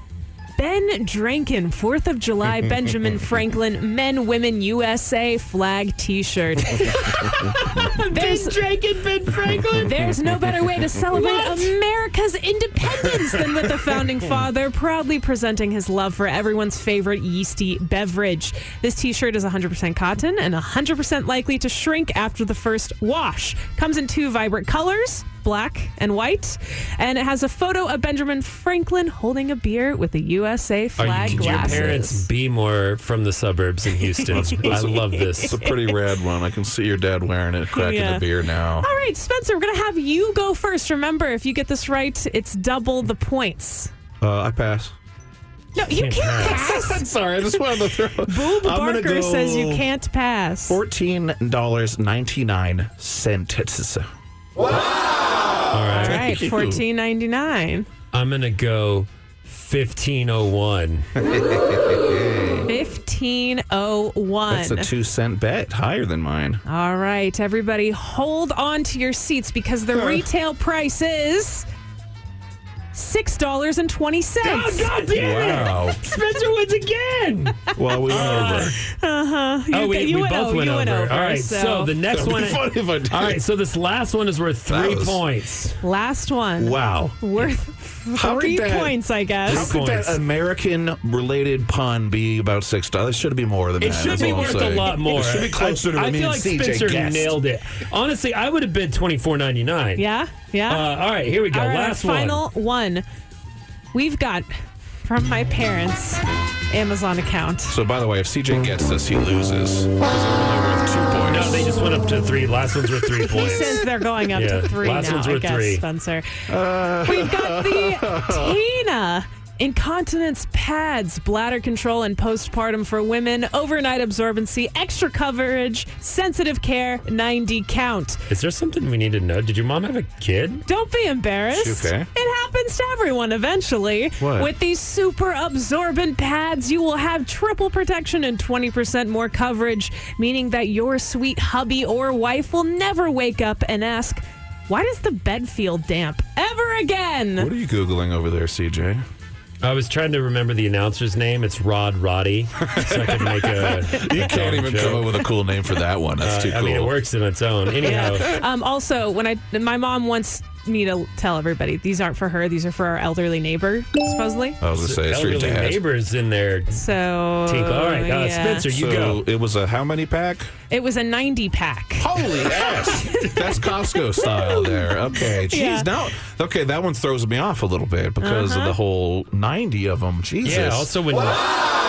Ben Drinken, 4th of July, Benjamin Franklin, Men, Women, USA flag t shirt. There's Drinken, Ben Franklin. There's no better way to celebrate What? America's independence than with the founding father proudly presenting his love for everyone's favorite yeasty beverage. This t shirt is 100% cotton and 100% likely to shrink after the first wash. Comes in two vibrant colors. Black and white, and it has a photo of Benjamin Franklin holding a beer with a USA Are you- flag could your glass. parents be more from the suburbs in Houston? I love this. It's a pretty rad one. I can see your dad wearing it, cracking Yeah. a beer now. All right, Spencer, we're gonna have you go first. Remember, if you get this right, it's double the points. Uh, I pass. No, you can't pass. I'm sorry. I just wanted to throw. Boob I'm gonna Barker go- says you can't pass. Fourteen dollars ninety nine cents. All All right. right, fourteen ninety nine. I'm gonna go fifteen oh one. Fifteen oh one. That's a two cent bet, higher than mine. All right, everybody, hold on to your seats because the retail price is six dollars and twenty cents. Oh, God damn it. Wow. Spencer wins again. Well, we went over. Uh huh. oh, we, we both went, over. All right, so, the next That'd one. be funny if I did. All right, so this last one is worth That three was- points. Last one. Wow. Worth How could three that- points, I How guess. could that American related pun be about six dollars? Should it be more than It that? should That's be all I'm worth saying. a lot more. It should be closer I, to what I me feel and like CJ Spencer guessed. nailed it. Honestly, I would have bid twenty four ninety nine. Yeah, yeah. Uh, all right, here we go. All right, our Last one. final one. We've got from my parents' Amazon account. So, by the way, if CJ gets this, he loses. 'Cause it's only worth two points. No, they just went up to three. Last one's worth three He points. says they're going up Yeah, to three last now. one's I worth guess, three. Spencer. We've got the Tina incontinence pads, bladder control, and postpartum for women, overnight absorbency, extra coverage, sensitive care, 90 count. Is there something we need to know? Did your mom have a kid? Don't be embarrassed. Okay. It happens to everyone eventually. What? With these super absorbent pads, you will have triple protection and 20% more coverage, meaning that your sweet hubby or wife will never wake up and ask, why does the bed feel damp ever again? What are you googling over there, CJ? I was trying to remember the announcer's name. It's Rod Roddy, so I could make a. You can't even joke. come up with a cool name for that one. That's Uh, too cool. I mean, it works in its own. Anyhow, um, also, when I my mom wants me to tell everybody these aren't for her; these are for our elderly neighbor, supposedly. I was gonna say it's your elderly dad. neighbors in there. So, Tinkle. All right, uh, Oh, yeah. Spencer, you so go. It was a how many pack? It was a ninety pack. Holy ass! That's Costco style there. Okay, jeez. Yeah. Now, okay, that one throws me off a little bit because of the whole ninety of them. Jesus. Uh-huh. Yeah. Also, when